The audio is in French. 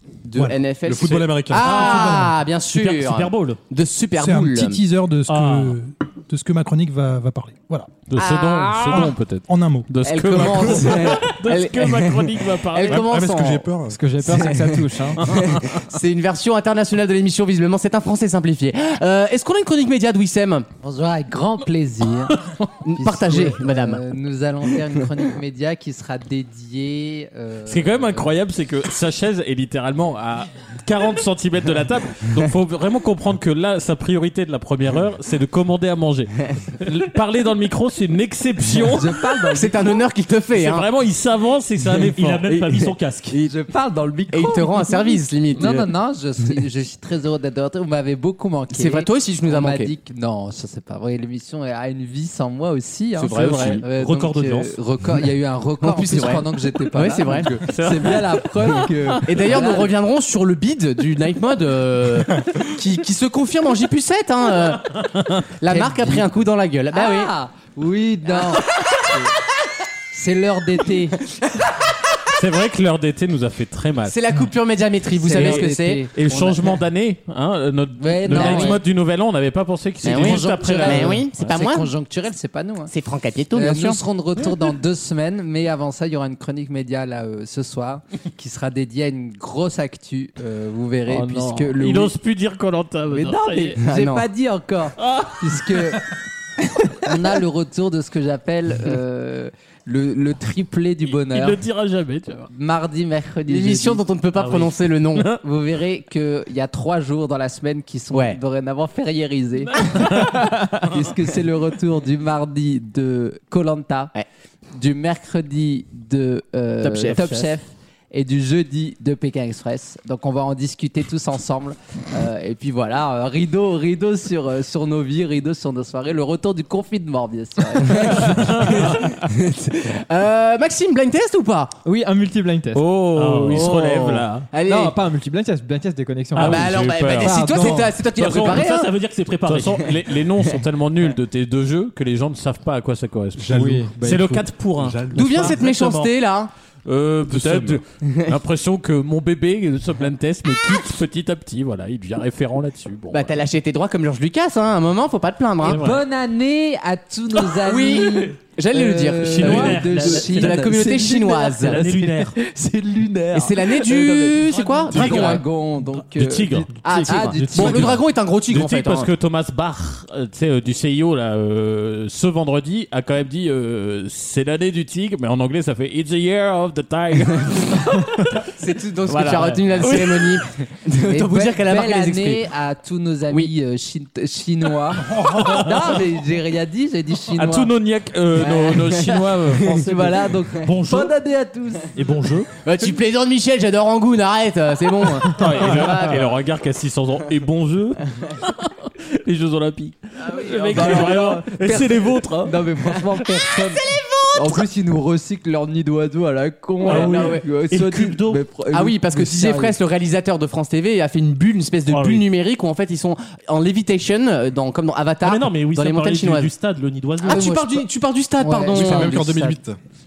de Voilà. NFL. Le football c'est- américain. Ah, bien sûr. Super, Super Bowl. De Super C'est un Bowl. petit teaser de ce Ah. que, de ce que ma chronique va, va parler. Voilà, De Sedan, Ah. Sedan peut-être. en un mot. De ce Elle que ma- commence. de ce elle- que ma chronique va parler. Elle commence. mais ce en- que j'ai peur. Ce Ah, que j'ai peur, c'est que ça touche. Hein. C'est une version internationale de l'émission, visiblement. C'est un français simplifié. Euh, Est-ce qu'on a une chronique média de Wissem Bonjour, avec grand plaisir. Partagée, Puisque, euh, madame. nous allons faire une chronique média qui sera dédiée. euh, Ce qui est quand même incroyable, c'est que sa chaise est littéralement à 40 cm de la table. Donc faut vraiment comprendre que là, sa priorité de la première heure, c'est de commander à manger. Le- Parler dans le micro, c'est une exception. Je parle dans le C'est un honneur qu'il te fait. C'est hein. vraiment, il s'avance et c'est un effort. Il a même pas mis son casque. Je parle dans le micro. Et il te rend un service, limite. Non, non, non, je suis, je suis très heureux d'être de retour. Vous m'avez beaucoup manqué. C'est vrai, toi aussi, tu nous On as m'a manqué. dit que- non, ça c'est pas vrai. L'émission a une vie sans moi aussi. hein. C'est vrai aussi. Ouais, Record donc, euh, d'audience. record- Il y a eu un record En en plus, plus, c'est vrai. pendant que j'étais pas Ouais, là. c'est vrai. donc, euh, C'est bien la preuve que. Et d'ailleurs, nous Voilà. reviendrons sur le bid du Night Mode euh, qui, qui se confirme en JP7. Hein, euh. La Quel marque a bid. pris un coup dans la gueule. Bah oui. Ah, oui. non. C'est l'heure d'été. C'est vrai que l'heure d'été nous a fait très mal. C'est la coupure médiamétrie, vous C'est savez vrai. ce que c'est Et le changement d'année, hein, notre Ouais, le non, night ouais. mode du nouvel an, on n'avait pas pensé que c'était oui. juste après la. Oh Mais oui, c'est pas moi. conjoncturel, c'est pas nous. hein. C'est Franck Capieto, Euh, bien nous sûr. serons de retour dans deux semaines, mais avant ça, il y aura une chronique média là euh, ce soir qui sera dédiée à une grosse actu. euh, vous verrez, Oh non. puisque le. Il n'ose plus dire Colanta. Mais non, mais Ah, j'ai non. pas dit encore, puisque on a le retour de ce que j'appelle euh, le, le triplé du il bonheur. le dira jamais. Tu vois. Mardi, mercredi, L'émission jeudi. dont on ne peut pas Ah oui. prononcer le nom. Vous verrez qu'il y a trois jours dans la semaine qui sont Ouais. dorénavant fériérisés. Puisque c'est le retour du mardi de Colanta, Ouais. du mercredi de euh, Top Chef. Chef, et du jeudi de Pékin Express. Donc on va en discuter tous ensemble. Euh, et puis voilà, euh, rideau, rideau sur, euh, sur nos vies, rideau sur nos soirées. Le retour du confinement, bien sûr. Euh, Maxime, blind test ou pas Oui, un multi-blind test. Oh. Oh, il se relève là. Allez. Non, pas un multi-blind test, blind test des connexions. Ah oui, bah j'ai alors, eu bah, peur. bah, décide-toi, Pardon. c'est toi- c'est toi qui l'as De toute façon, préparé. Ça, hein. ça veut dire que c'est De toute préparé. façon, les, les noms sont tellement nuls de tes deux jeux que les gens ne savent pas à quoi ça correspond. Jaloux. Oui, bah, c'est il le faut- 4 pour 1. Jaloux. D'où vient cette Exactement. méchanceté là Euh, sommes. peut-être l'impression que mon bébé, ce plein de tests, me quitte petit à petit. Voilà, il devient référent là-dessus. Bon, Bah hein. t'as lâché tes droits comme Georges Lucas, hein. à un moment faut pas te plaindre. Et hein. bonne année à tous nos amis Oui. J'allais le dire. Chinois. de, La- la- Chine. De la communauté C'est lunaire. chinoise. La lunaire. C'est lunaire. Et c'est l'année Euh, du. C'est quoi Du Dragon. hein. dragon, donc. Du euh, tigre. Ah, tigre. tigre. Ah, du Bon, tigre. le dragon est un gros Du tigre en fait. tigre, parce hein. que Thomas Bach, euh, tu sais, euh, du CIO, là, euh, ce vendredi, a quand même dit euh, c'est l'année du tigre, mais en anglais, ça fait It's the year of the tiger. C'est tout dans ce Voilà, que tu as ouais. retenu la Oui. cérémonie. Et Autant vous be- dire qu'elle a marqué belle les esprits. année à tous nos amis euh, chin- chinois. non, mais j'ai rien dit, j'ai dit chinois. à tous nos niaques, euh, nos, nos chinois euh, français. Voilà, donc Bonjour. bonne année à tous. Et bon jeu. Bah, tu plaisantes, Michel, j'adore Angoune, arrête, euh, c'est bon. Attends, et, le, et le regard qu'à 600 ans. Et bon jeu. Les Jeux Olympiques. Le mec, c'est vraiment- Et c'est les vôtres. hein. Non, mais franchement, personne. En plus, ils nous recyclent leur nid d'oiseau à la con. Ah Alors, oui. non, mais, euh, Et le soit cube dit- d'eau. mais pro- Ah oui, parce que mais Didier sérieux. Fraisse, le réalisateur de France TV, a fait une bulle, une espèce de Ah bulle oui. numérique où en fait ils sont en levitation, euh, dans, comme dans Avatar, Ah, mais non, mais oui, dans ça parlait les montagnes du, chinoises. du stade, le nid d'oiseau. Ah, Ouais, tu moi, pars, je du, tu pars du stade, Ouais, pardon. je J'ai fait Oh, même qu'en le 2008.